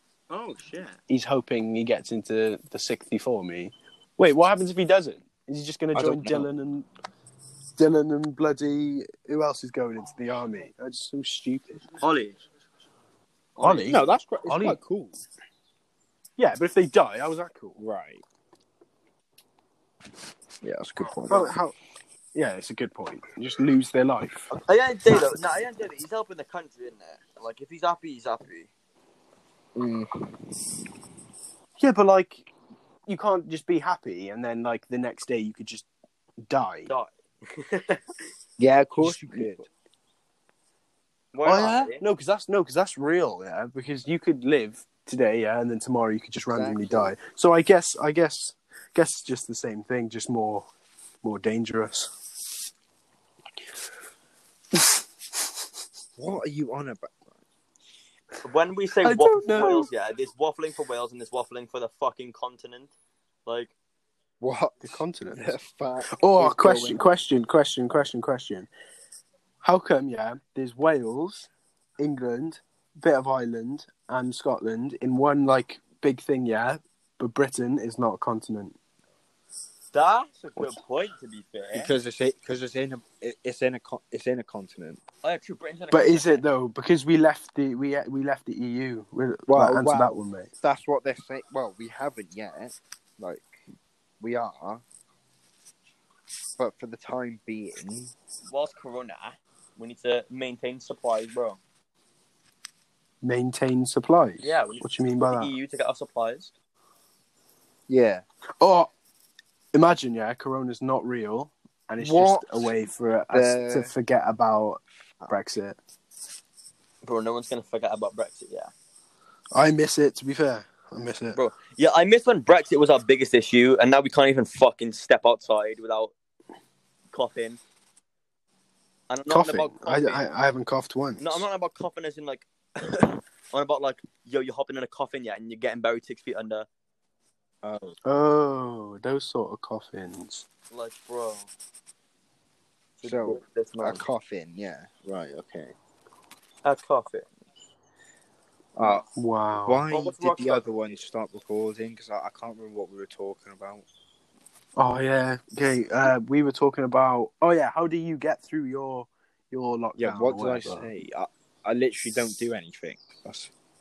Oh, shit. He's hoping he gets into the 64 me. Wait, what happens if he doesn't? Is he just going to I join don't know. Dylan and Dylan and bloody who else is going into the army? That's so stupid. Ollie. Ollie. no. That's quite, it's Ollie. quite cool. Yeah, but if they die, how was that cool? Right. Yeah, that's a good point. How, how Yeah, it's a good point. Just lose their life. At the end of the day, though, nah, at the end of the day, he's helping the country, isn't it? Like, if he's happy, he's happy. Mm. Yeah, but like, you can't just be happy and then like the next day you could just die. Die. Yeah, of course you could. Why Oh not, yeah, eh? no, because that's no, because that's real. Yeah, because you could live today, yeah, and then tomorrow you could just randomly die. Exactly. So I guess, I guess, guess it's just the same thing, just more, more dangerous. What are you on about? When we say I waffle don't for know. Wales, yeah, there's waffling for Wales and there's waffling for the fucking continent. Like, What The continent. the fuck? Oh, is question, going- question, question, question, question. How come, yeah, there's Wales, England, bit of Ireland, and Scotland in one like big thing, yeah, but Britain is not a continent. that's a good point, to be fair. Because it's because it's in a it- it's in a con- it's in a continent. Oh, yeah, true, Britain's on a But is it continent. though? Because we left the we we left the EU. We'll, Well, well, answer well. that one, mate. That's what they're saying. Well, we haven't yet. Like we are, but for the time being, Whilst Corona, we need to maintain supplies, bro. Maintain supplies. Yeah, we need What do you mean by the that? EU to get our supplies. yeah. Or Oh, imagine, yeah, Corona's not real, and it's What just a way for us the- to forget about Brexit. Bro, no one's going to forget about Brexit, yeah. I miss it. To be fair, I miss it. Bro, Yeah, I miss when Brexit was our biggest issue, and now we can't even fucking step outside without coughing. And I'm not coughing. about I, coughing. I, I haven't coughed once. No, I'm not about coughing as in like. I'm about like, yo, you're hopping in a coffin yet, and you're getting buried six feet under. Oh, Oh, those sort of coughings. Like, bro. So, this a man, coffin. Yeah. Right. Okay. a coffin. Uh, Wow. why Well, what's did rock the climbing? other one stop recording? Because I, I can't remember what we were talking about. Oh yeah. Okay. Uh, we were talking about. Oh yeah. How do you get through your your lockdown? Yeah, what did or I whatever? say? I, I literally don't do anything. That's...